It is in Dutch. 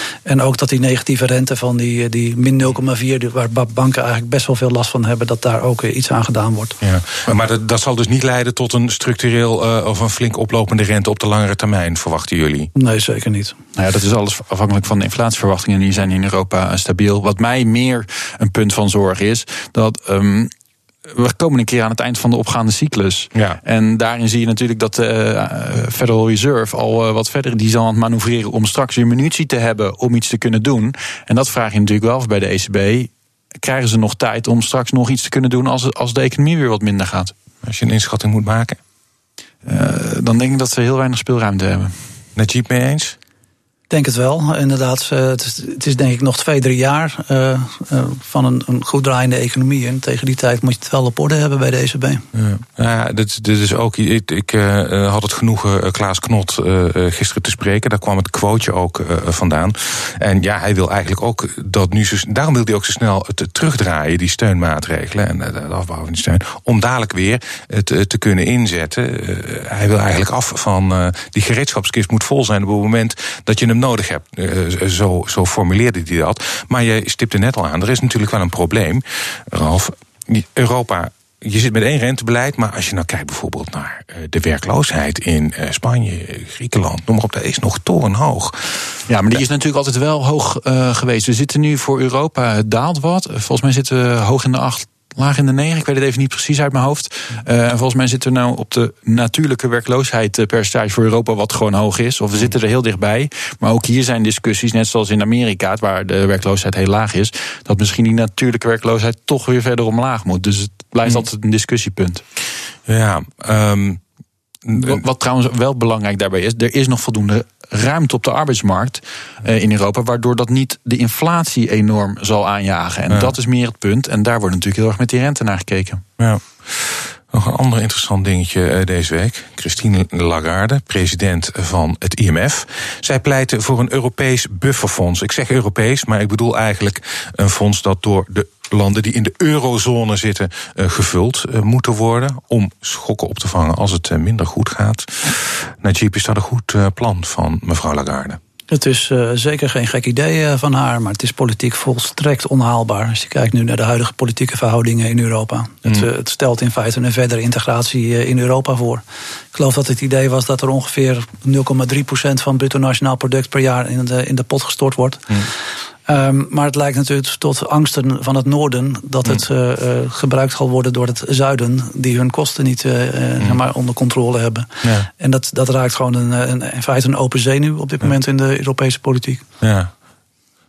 En ook dat die negatieve rente van die, die min 0,4, waar banken eigenlijk best wel veel last van hebben, dat daar ook iets aan gedaan wordt. Ja, maar, maar dat, dat zal dus niet leiden tot een structureel uh, of een flink oplopende rente op de langere termijn, verwachten jullie? Nee, zeker niet. Nou ja, dat is alles afhankelijk van de inflatieverwachtingen. Die zijn in Europa stabiel. Wat mij meer een punt van zorg is, dat um, we komen een keer aan het eind van de opgaande cyclus. Ja. En daarin zie je natuurlijk dat de uh, Federal Reserve al uh, wat verder die zal aan het manoeuvreren om straks weer munitie te hebben om iets te kunnen doen. En dat vraag je natuurlijk wel af bij de ECB krijgen ze nog tijd om straks nog iets te kunnen doen als, als de economie weer wat minder gaat? Als je een inschatting moet maken? Uh, dan denk ik dat ze heel weinig speelruimte hebben. Najib mee eens? Denk het wel, inderdaad. Eh, het is, denk ik nog twee, drie jaar uh, uh, van een, een, goed draaiende economie. En tegen die tijd moet je het wel op orde hebben bij de ECB. Ja, ja dit, dit is ook. Ik, ik had het genoegen Klaas Knot gisteren te spreken. Daar kwam het quoteje ook vandaan. En ja, hij wil eigenlijk ook dat nu. Daarom wil hij ook zo snel het terugdraaien, die steunmaatregelen en de afbouw van die steun. Om dadelijk weer het te kunnen inzetten. hij wil eigenlijk af van die gereedschapskist moet vol zijn op het moment dat je nodig hebt. Uh, zo, zo formuleerde hij dat. Maar je stipte net al aan, er is natuurlijk wel een probleem. Ralf, Europa je zit met één rentebeleid, maar als je nou kijkt bijvoorbeeld naar eh, de werkloosheid in Spanje, Griekenland, noem maar op, dat is nog torenhoog. Ja, maar die is natuurlijk altijd wel hoog geweest. We zitten nu voor Europa, het daalt wat. Volgens mij zitten we hoog in de acht laag in de negen. Ik weet het even niet precies uit mijn hoofd. Uh, en volgens mij zitten we nou op de natuurlijke werkloosheidspercentage voor Europa, wat gewoon hoog is. Of we zitten er heel dichtbij. Maar ook hier zijn discussies, net zoals in Amerika, waar de werkloosheid heel laag is, dat misschien die natuurlijke werkloosheid toch weer verder omlaag moet. Dus het blijft mm. altijd een discussiepunt. Ja, um wat, trouwens wel belangrijk daarbij is, er is nog voldoende ruimte op de arbeidsmarkt uh, in Europa, waardoor dat niet de inflatie enorm zal aanjagen. En dat is meer het punt. En daar wordt natuurlijk heel erg met die rente naar gekeken. Ja. Nog een ander interessant dingetje uh, deze week. Christine Lagarde, president van het IMF. Zij pleitte voor een Europees bufferfonds. Ik zeg Europees, maar ik bedoel eigenlijk een fonds dat door de landen die in de eurozone zitten uh, gevuld uh, moeten worden om schokken op te vangen als het minder goed gaat. Najib, is dat een goed plan van mevrouw Lagarde? Het is uh, zeker geen gek idee van haar, maar het is politiek volstrekt onhaalbaar. Als je kijkt nu naar de huidige politieke verhoudingen in Europa. Mm. Het, het, stelt in feite een verdere integratie in Europa voor. Ik geloof dat het idee was dat er ongeveer 0,3% van het bruto nationaal product per jaar in de, in de pot gestort wordt. Mm. Um, maar het lijkt natuurlijk tot angsten van het noorden dat het uh, uh, gebruikt zal worden door het zuiden, die hun kosten niet uh, mm. maar onder controle hebben. Ja. En dat, dat raakt gewoon een, een, in feite een open zenuw op dit moment in de Europese politiek. Ja.